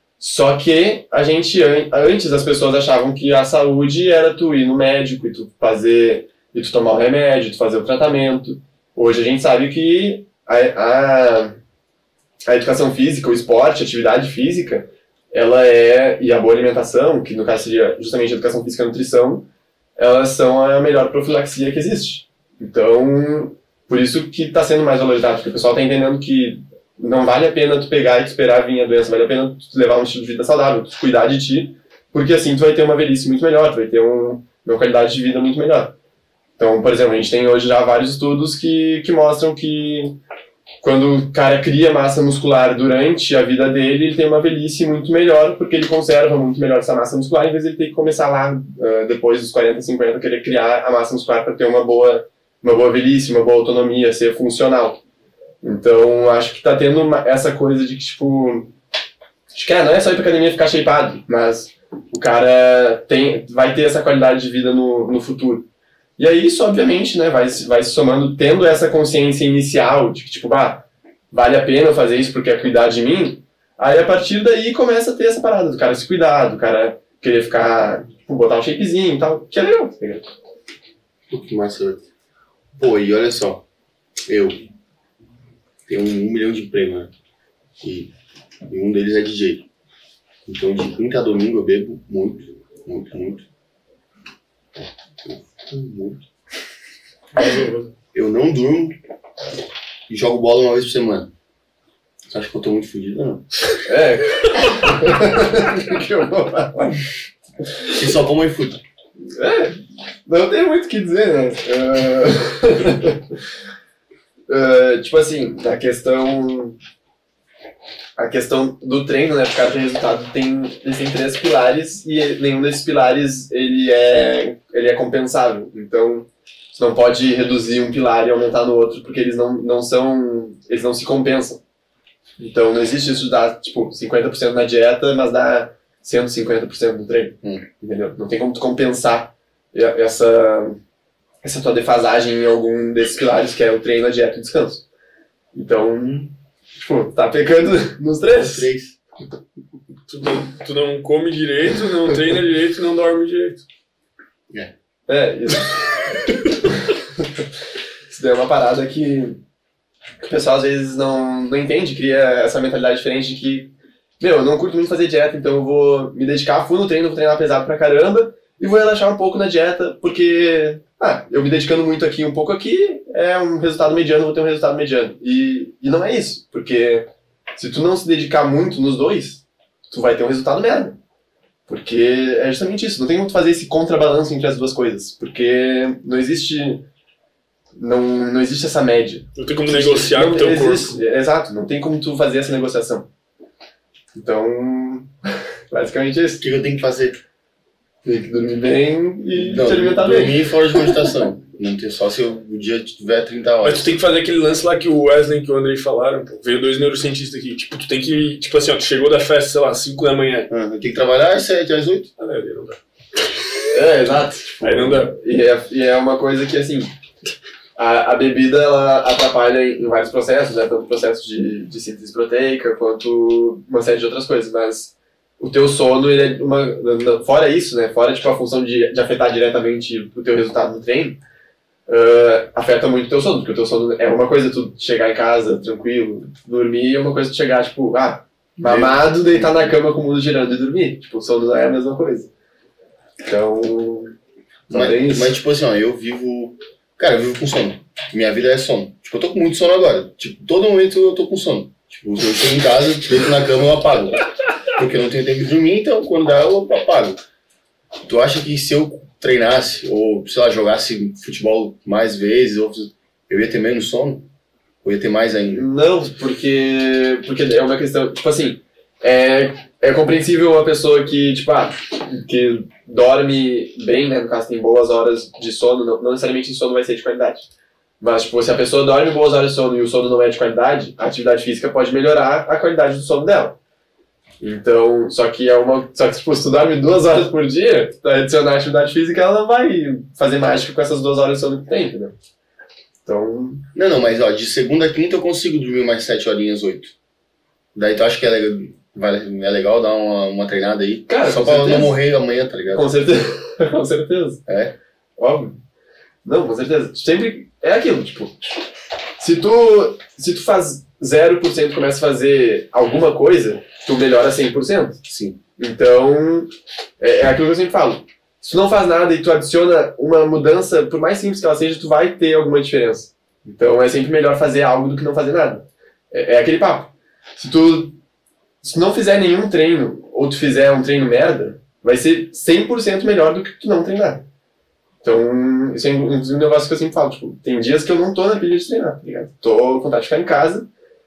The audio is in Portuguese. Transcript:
Só que a gente, an- antes as pessoas achavam que a saúde era tu ir no médico e tu fazer, e tu tomar o remédio, tu fazer o tratamento. Hoje a gente sabe que a, a, a educação física, o esporte, a atividade física, ela é, e a boa alimentação, que no caso seria justamente educação física e nutrição, elas são a melhor profilaxia que existe. Então, por isso que está sendo mais valorizado, porque o pessoal está entendendo que não vale a pena tu pegar e tu esperar vir a doença, vale a pena tu levar um estilo de vida saudável, tu cuidar de ti, porque assim tu vai ter uma velhice muito melhor, tu vai ter um, uma qualidade de vida muito melhor. Então, por exemplo, a gente tem hoje já vários estudos que, que mostram que quando o cara cria massa muscular durante a vida dele, ele tem uma velhice muito melhor, porque ele conserva muito melhor essa massa muscular, em vez de ele ter que começar lá, ah, depois dos 40, 50, querer criar a massa muscular para ter uma boa, uma boa velhice, uma boa autonomia, ser funcional. Então, acho que tá tendo uma- essa coisa de que, tipo. Acho que é, não é só ir pra academia ficar shapeado, mas o cara tem, vai ter essa qualidade de vida no, no futuro. E aí, isso, obviamente, né, vai, vai se somando, tendo essa consciência inicial de que, tipo, bah, vale a pena fazer isso porque é cuidar de mim. Aí, a partir daí, começa a ter essa parada do cara se cuidar, do cara querer ficar, tipo, botar um shapezinho e tal, que é legal, tá? Um mais sorte. Pô, e olha só. Eu tenho um, milhão de empregos, né? E, e um deles é DJ. Então, de quinta a domingo eu bebo muito, muito, muito. Muito. Eu não durmo e jogo bola uma vez por semana. Você acha que eu tô muito fodido? Não. É. E só como iFood. É, não tem muito o que dizer, né? É, é, tipo assim, a questão. A questão do treino, né? Pro cara ter resultado, tem, eles têm três pilares e nenhum desses pilares ele é, ele é compensável. Então, você não pode reduzir um pilar e aumentar no outro, porque eles não, não são. Eles não se compensam. Então, não existe isso de dar, tipo, 50% na dieta, mas dar 150% no treino. Entendeu? Não tem como tu compensar essa, essa tua defasagem em algum desses pilares, que é o treino, a dieta e o descanso. Então, tipo, tá pecando nos três. Três. Tu não, tu não come direito, não treina direito, não dorme direito. É, isso. isso daí é uma parada que, que o pessoal às vezes não, não entende, cria essa mentalidade diferente de que, meu, eu não curto muito fazer dieta, então eu vou me dedicar full no treino, vou treinar pesado pra caramba e vou relaxar um pouco na dieta, porque, ah, eu me dedicando muito aqui um pouco aqui, é um resultado mediano, vou ter um resultado mediano. E, e não é isso, porque se tu não se dedicar muito nos dois, tu vai ter um resultado merda. Porque é justamente isso, não tem como tu fazer esse contrabalanço entre as duas coisas, porque não existe não, não existe essa média. Não tem como negociar com o teu existe, corpo. Exato, não tem como tu fazer essa negociação. Então, basicamente é isso. O que eu tenho que fazer? Tem que dormir bem e Não, te alimentar bem. dormir fora de cogitação. Não tem, só se eu- o dia tiver 30 horas. Mas tu tem que fazer aquele lance lá que o Wesley e o Andrei falaram, pô. Veio dois neurocientistas aqui. Tipo, tu tem que. Tipo assim, ó, tu chegou da festa, sei lá, 5 da manhã. Ah, tenho que trabalhar às 7, às 8. Ah, né, não dá. É, exato. Aí não dá. E é, e é uma coisa que, assim, a, a bebida, ela atrapalha em, em vários processos, né? Tanto o processo de, de síntese proteica, quanto uma série de outras coisas, mas o teu sono, ele é uma... Fora isso, né? Fora, tipo, a função de, de afetar diretamente o teu resultado no treino, ah, afeta muito o teu sono, porque o teu sono é uma coisa tu chegar em casa tranquilo, dormir, é uma coisa tu chegar, tipo, ah, mamado, deitar na cama com o mundo girando e dormir. Tipo, o sono é a mesma coisa. Então, Mas, isso. mas, tipo assim, ó, eu vivo. Cara, eu vivo com sono. Minha vida é sono. Tipo, eu tô com muito sono agora. Tipo, todo momento eu tô com sono. Tipo, eu chego em casa, deito na cama eu apago. Porque eu não tenho tempo de dormir, então quando dá eu apago. Tu acha que se eu treinasse, ou sei lá, jogasse futebol mais vezes, ou eu ia ter menos sono? Ou ia ter mais ainda? Não, porque, porque é uma questão, tipo assim, é, é compreensível uma pessoa que, tipo, ah, que dorme bem, né, no caso tem boas horas de sono, não, não necessariamente o sono vai ser de qualidade. Mas, tipo, se a pessoa dorme boas horas de sono e o sono não é de qualidade, a atividade física pode melhorar a qualidade do sono dela. Então, só que é uma. Só que, tipo, dorme duas horas por dia, adicionar atividade física, ela não vai fazer mágica com essas duas horas de sono que tem, entendeu? Então, Não, não, mas ó, de segunda a quinta eu consigo dormir mais sete horinhas, oito. Daí tu acha que é legal, é legal dar uma, uma treinada aí? Cara, Só pra certeza. não morrer amanhã, tá ligado? com certeza. com certeza. É. Óbvio. Não, com certeza. Sempre. É aquilo, tipo. Se tu, se tu faz 0% e começa a fazer alguma coisa, tu melhora 100%. Sim. Então, é, é aquilo que eu sempre falo. Se tu não faz nada e tu adiciona uma mudança, por mais simples que ela seja, tu vai ter alguma diferença. Então é sempre melhor fazer algo do que não fazer nada. É, é aquele papo. Se tu, se não fizer nenhum treino, ou tu fizer um treino merda, vai ser 100% melhor do que tu não treinar. Então, isso é um um negócio que eu sempre falo. Tipo, tem dias que eu não tô na pilha de treinar, tá ligado? Tô com vontade de ficar em casa,